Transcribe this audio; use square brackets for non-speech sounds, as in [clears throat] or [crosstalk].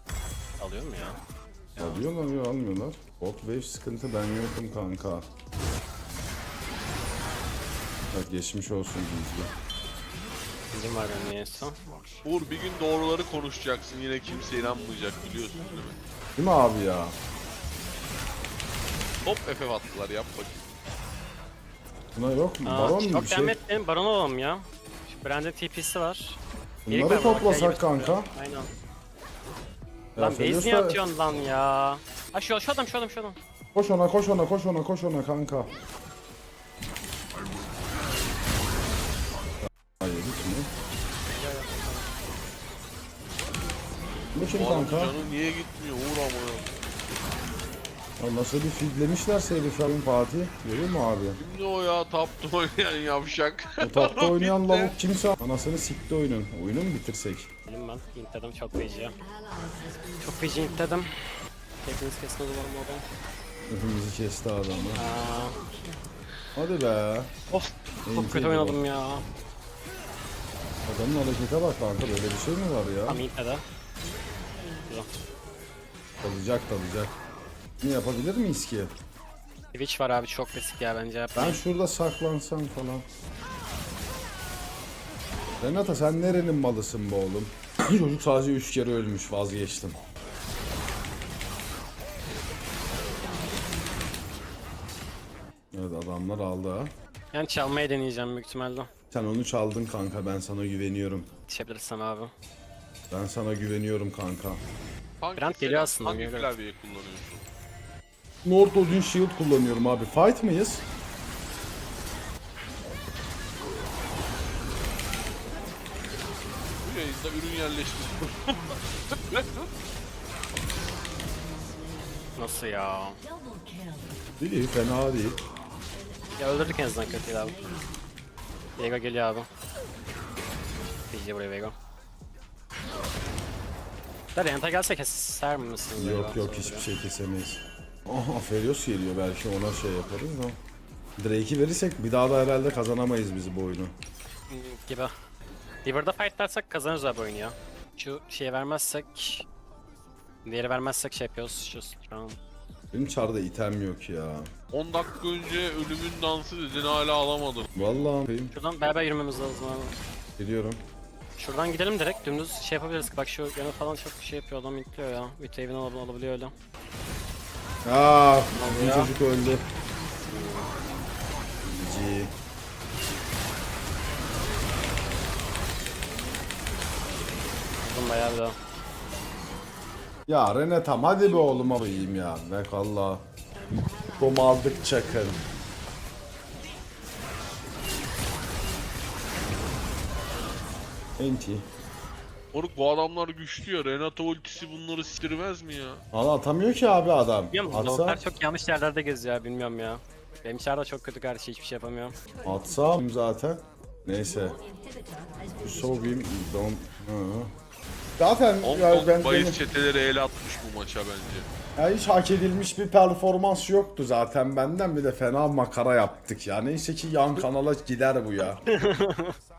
Alıyor mu ya? Alıyorlar ya almıyorlar. Bot wave sıkıntı ben yokum kanka. Evet geçmiş olsun Gizli. Bizim var benim niyeyse. Uğur bir gün doğruları konuşacaksın yine kimse inanmayacak biliyorsun değil mi? Değil mi abi ya? Hop FF attılar yap bakayım. Buna yok mu? Aa, Baron mu çok bir şey? demet benim baron olalım ya. Şu Brand'in TP'si var. Gerek Bunları var bana, toplasak kanka. Aynen. Ya Lan base niye da- atıyorsun lan ya? Ha şu, şu adam şu adam şu adam. Koş ona koş ona koş ona koş ona kanka. Hayır hiç mi? Bu kim adam kanka? canı niye gitmiyor Uğur ama. Ya nasıl bir fidlemişler herif abim Fatih. Görüyor musun abi? Kimdi o ya taptı oynayan yavşak. O tapta [laughs] oynayan lavuk kimse anasını sikti oyunun. Oyunu mu bitirsek? Benim ben intledim çok feci. Çok feci intledim. Hepiniz kesin o zaman bu adam. Hepimizi kesti adamı. Aa, Hadi be. of çok kötü oynadım ya. Adamın harekete bak kanka böyle bir şey mi var ya? Tam intledi. Güzel. Dalacak dalacak. Ne yapabilir miyiz ki? Twitch var abi çok risk ya bence. Ben şurada saklansam falan. Renata sen nerenin malısın be oğlum? [clears throat] Çocuk sadece 3 kere ölmüş vazgeçtim. Evet adamlar aldı ha. Yani çalmaya deneyeceğim büyük ihtimalle. Sen onu çaldın kanka ben sana güveniyorum. Yetişebilirsem abi. Ben sana güveniyorum kanka. Hangi Brand geliyor aslında, Hangi klavyeyi kullanıyorsun? North Odin Shield kullanıyorum abi. Fight mıyız? Bu yayında ürün yerleştirdim. [laughs] Nasıl ya? Değil fena değil. Ya öldürdük en azından kötüydü abi. Vega geliyor abi. Fiji buraya Vega. Da Renta gelse keser misin? Yok yok hiçbir şey kesemeyiz. Aha Ferios geliyor belki ona şey yaparız da. Drake'i verirsek bir daha da herhalde kazanamayız biz bu oyunu. Gibi. River'da fightlarsak kazanırız abi oyunu ya. Şu şeye vermezsek... Diğeri vermezsek şey yapıyoruz. Şu strong. Benim çarda item yok ya. 10 dakika önce ölümün dansı dedin hala alamadım. Vallahi yapayım. Şuradan beraber yürümemiz lazım abi. Biliyorum. Şuradan gidelim direkt dümdüz şey yapabiliriz. Bak şu yana falan çok şey yapıyor adam intliyor ya. Üteyvin alab alabiliyor öyle. Aa, bu ya? çocuk öldü. Bayağı. Ya Renetam hadi be oğlum abayım ya. Bak valla. Domaldık çakın. Enti. Moruk bu adamlar güçlü ya. Renato ultisi bunları siktirmez mi ya? Valla atamıyor ki abi adam. Biliyor musun? Atsa, Lavuklar çok yanlış yerlerde geziyor ya bilmiyorum ya. Benim çarda çok kötü karşı hiçbir şey yapamıyorum. atsa zaten. Neyse. So win don't. Hı. Zaten Hong ya Kong ben bahis çeteleri el atmış bu maça bence. Ya hiç hak edilmiş bir performans yoktu zaten benden bir de fena makara yaptık ya. Neyse ki yan kanala gider bu ya.